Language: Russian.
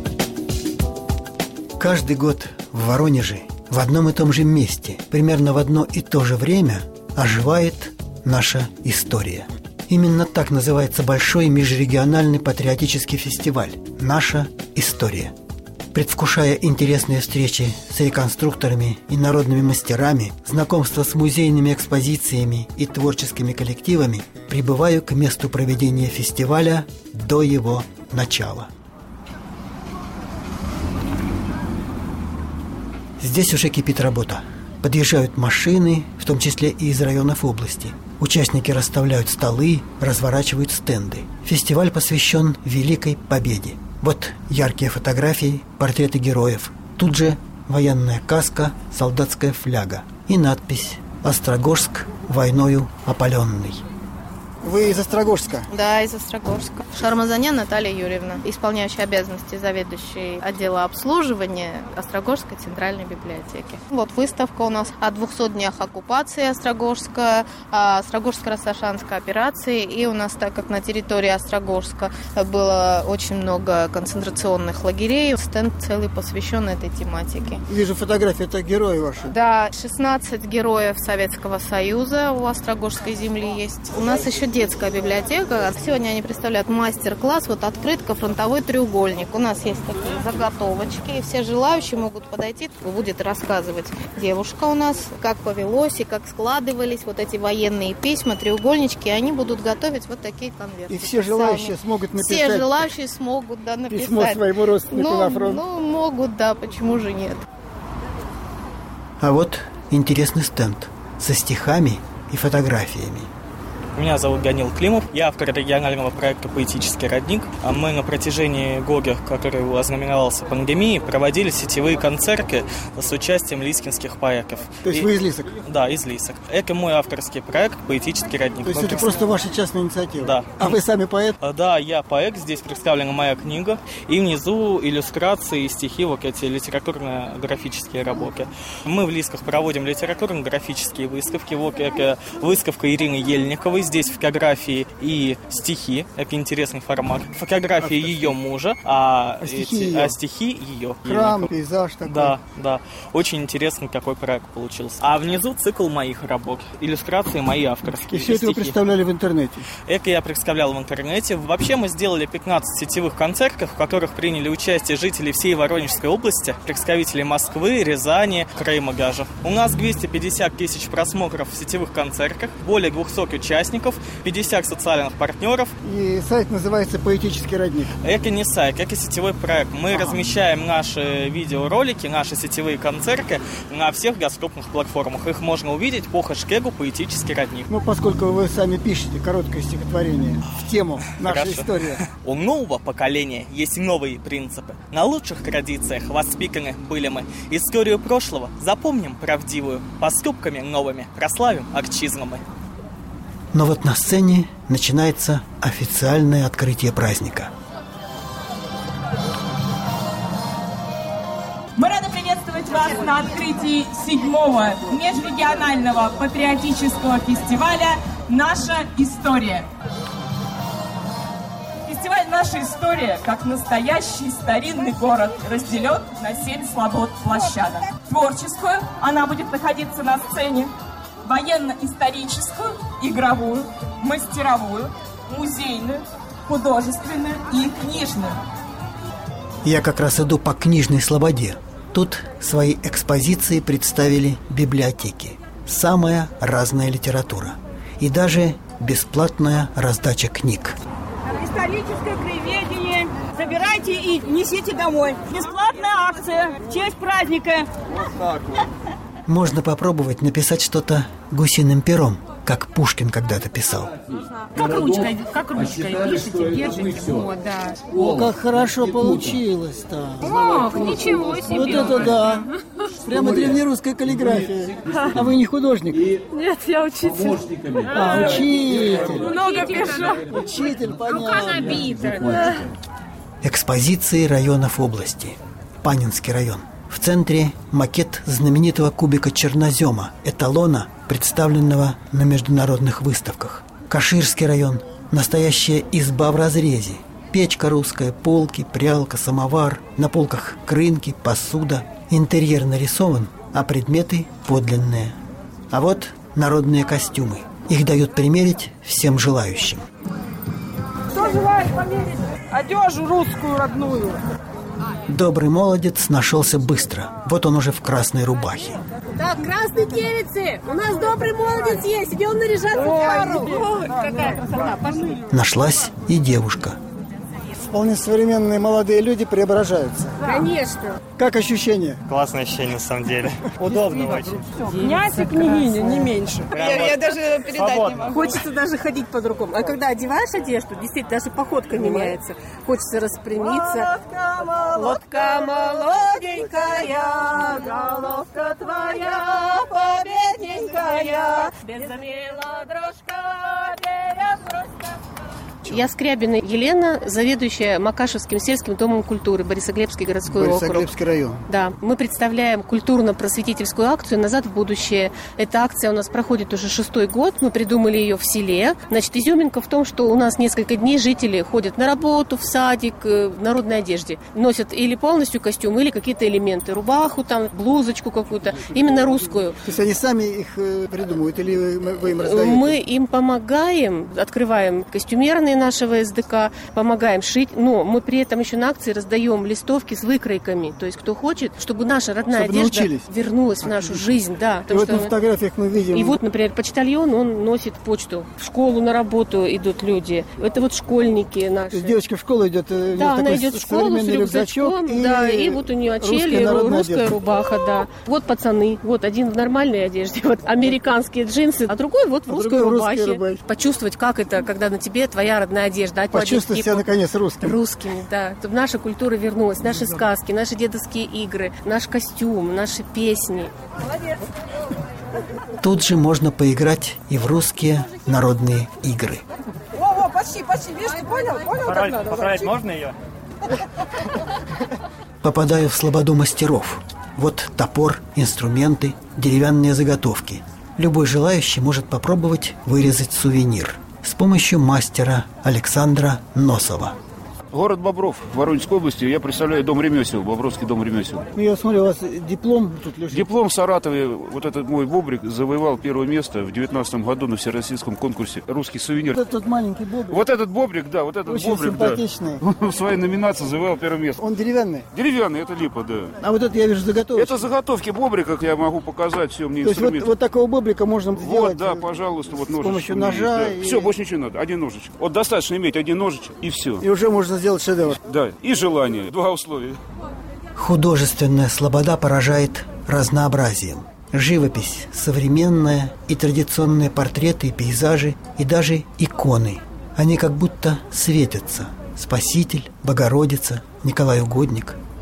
Каждый год в Воронеже в одном и том же месте, примерно в одно и то же время, оживает наша история. Именно так называется большой межрегиональный патриотический фестиваль «Наша история». Предвкушая интересные встречи с реконструкторами и народными мастерами, знакомство с музейными экспозициями и творческими коллективами, прибываю к месту проведения фестиваля до его начала. Здесь уже кипит работа. Подъезжают машины, в том числе и из районов области. Участники расставляют столы, разворачивают стенды. Фестиваль посвящен Великой Победе. Вот яркие фотографии, портреты героев. Тут же военная каска, солдатская фляга и надпись «Острогожск войною опаленный». Вы из Острогожска? Да, из Острогорска. Шармазаня Наталья Юрьевна, исполняющая обязанности заведующей отдела обслуживания Острогорской центральной библиотеки. Вот выставка у нас о 200 днях оккупации Острогорска, о Острогорско-Росташанской операции. И у нас, так как на территории Острогорска было очень много концентрационных лагерей, стенд целый посвящен этой тематике. Вижу фотографии, это герои ваши. Да, 16 героев Советского Союза у Острогорской земли есть. У нас еще детская библиотека. Сегодня они представляют мастер-класс, вот открытка «Фронтовой треугольник». У нас есть такие заготовочки, и все желающие могут подойти, будет рассказывать девушка у нас, как повелось и как складывались вот эти военные письма, треугольнички, и они будут готовить вот такие конверты. И все желающие Сами. смогут написать Все желающие смогут, да, написать. письмо своему родственнику ну, на фронт. ну, могут, да, почему же нет. А вот интересный стенд со стихами и фотографиями. Меня зовут Ганил Климов, я автор регионального проекта «Поэтический родник». А Мы на протяжении года, который ознаменовался пандемией, проводили сетевые концерты с участием лискинских поэтов. То есть И- вы из Лисок? Да, из Лисок. Это мой авторский проект «Поэтический родник». То есть Ну, это прис- просто ваша частная инициатива? Да. А вы сами поэт? А, Да, я поэт, здесь представлена моя книга, и внизу иллюстрации, стихи, вот эти литературно-графические работы. Мы в Лисках проводим литературно-графические выставки, вот это выставка Ирины Ельниковой, здесь фотографии и стихи, это интересный формат, фотографии ее мужа, а, А стихи эти- её? а стихи ее. Храм, пейзаж такой. Да, да. Очень интересный такой проект получился. А внизу цикл моих работ, иллюстрации мои авторские. И все это вы стихи. представляли в интернете. Это я представлял в интернете. Вообще мы сделали 15 сетевых концертов, в которых приняли участие жители всей Воронежской области, представители Москвы, Рязани, Крыма даже. У нас 250 тысяч просмотров в сетевых концертах, более 200 участников, 50 социальных партнеров. И сайт называется «Поэтический родник». Это не сайт, это сетевой проект. Мы размещаем наши видеоролики, наши сетевые концерты на всех доступных платформах. Их можно увидеть по хэштегу «Поэтический родник». Ну, поскольку вы сами пишете короткое стихотворение в тему «Наша Хорошо. история». У нового поколения есть новые принципы. На лучших традициях воспитаны были мы. Историю прошлого запомним правдивую, поступками новыми прославим отчизну мы. Но вот на сцене начинается официальное открытие праздника. Мы рады приветствовать вас на открытии седьмого межрегионального патриотического фестиваля «Наша история». Фестиваль «Наша история», как настоящий старинный город, разделен на семь слобод площадок. Творческую, она будет находиться на сцене, военно-историческую, игровую, мастеровую, музейную, художественную и книжную. Я как раз иду по книжной слободе. Тут свои экспозиции представили библиотеки. Самая разная литература. И даже бесплатная раздача книг. Историческое краеведение. Собирайте и несите домой. Бесплатная акция в честь праздника. Можно попробовать написать что-то гусиным пером, как Пушкин когда-то писал. Как ручкой, как ручкой. Пишите, держите. О, да. О, как хорошо получилось-то. Ох, ничего себе. Вот это да. Прямо древнерусская каллиграфия. А вы не художник? Нет, я учитель. Ну. А, учитель. Много пишу. Учитель, Рука понятно. набита. Экспозиции районов области. Панинский район. В центре макет знаменитого кубика чернозема, эталона, представленного на международных выставках. Каширский район. Настоящая изба в разрезе. Печка русская, полки, прялка, самовар, на полках крынки, посуда. Интерьер нарисован, а предметы подлинные. А вот народные костюмы. Их дают примерить всем желающим. Кто желает померить одежу русскую родную? Добрый молодец нашелся быстро. Вот он уже в красной рубахе. Так, красные телицы! У нас добрый молодец есть, где он наряжаться в пару. какая красота, пошли. Нашлась и девушка. Вполне современные молодые люди преображаются. Конечно. Как ощущение? Классное ощущение, на самом деле. Удобно очень. Князь и княгиня, не меньше. Я, даже передать не могу. Хочется даже ходить по-другому. А когда одеваешь одежду, действительно, даже походка меняется. Хочется распрямиться. Лодка молоденькая, головка твоя победненькая. Без дрожка, Я Скрябина Елена, заведующая Макашевским сельским домом культуры, Борисоглебский городской округ. Борисоглебский район. Да, мы представляем культурно-просветительскую акцию «Назад в будущее». Эта акция у нас проходит уже шестой год, мы придумали ее в селе. Значит, изюминка в том, что у нас несколько дней жители ходят на работу, в садик, э, в народной одежде. Носят или полностью костюм, или какие-то элементы, рубаху, там, блузочку какую-то, именно русскую. То есть они сами их э, придумывают или вы вы им раздаете? Мы им помогаем, открываем костюмерные нашего СДК, помогаем шить, но мы при этом еще на акции раздаем листовки с выкройками. То есть кто хочет, чтобы наша родная Чтобы одежда научились. вернулась в нашу жизнь, да. И потому вот что- на фотографиях мы видим. и вот, например, почтальон, он носит почту. В школу, на работу идут люди. Это вот школьники То есть наши. девочка в школу идет, э, у Да, нее она такой идет в с- школу с современный рюкзачком, рюкзачок да, и вот у нее русская очели, народная русская одежда. рубаха, да. Вот пацаны, вот один в нормальной одежде, вот американские джинсы, а другой вот в А русской другой в русской рубахе. рубахе. Почувствовать, как это, когда на тебе твоя родная одежда. отнюдь Почувствовать не себя наконец русским. русскими, да. Чтобы наша культура вернулась, наши сказки, наши дедовские игры, наш костюм, наши песни. Тут же можно поиграть и в русские народные игры. Во, во, почти, почти, видишь, ты понял, понял, как Поправить, надо? поправить можно ее? Попадаю в слободу мастеров. Вот топор, инструменты, деревянные заготовки. Любой желающий может попробовать вырезать сувенир с помощью мастера Александра Носова. Город Бобров, Воронежской области. Я представляю дом Ремесел, Бобровский дом Ремесел. Ну, Я смотрю, у вас диплом тут лежит. Диплом в Саратове, вот этот мой бобрик, завоевал первое место в 19 году на всероссийском конкурсе «Русский сувенир». Вот этот маленький бобрик. Вот этот бобрик, да, вот этот Очень бобрик, да. симпатичный. В своей номинации завоевал первое место. Он деревянный. Деревянный, это липа, да. А вот это я вижу заготовочку. Это заготовки бобрика, я могу показать, все мне То есть вот, инструменты. вот такого бобрика можно сделать. Вот, да, э, пожалуйста, вот с ножичек. помощью у меня есть, ножа да. и- Все, больше ничего не надо, один ножичек. Вот достаточно иметь один ножичек, и все. И уже можно сделать шедевр. Да, и желание, два условия. Художественная слобода поражает разнообразием. Живопись современная и традиционные портреты и пейзажи, и даже иконы. Они как будто светятся. Спаситель, Богородица, Николай Угодник.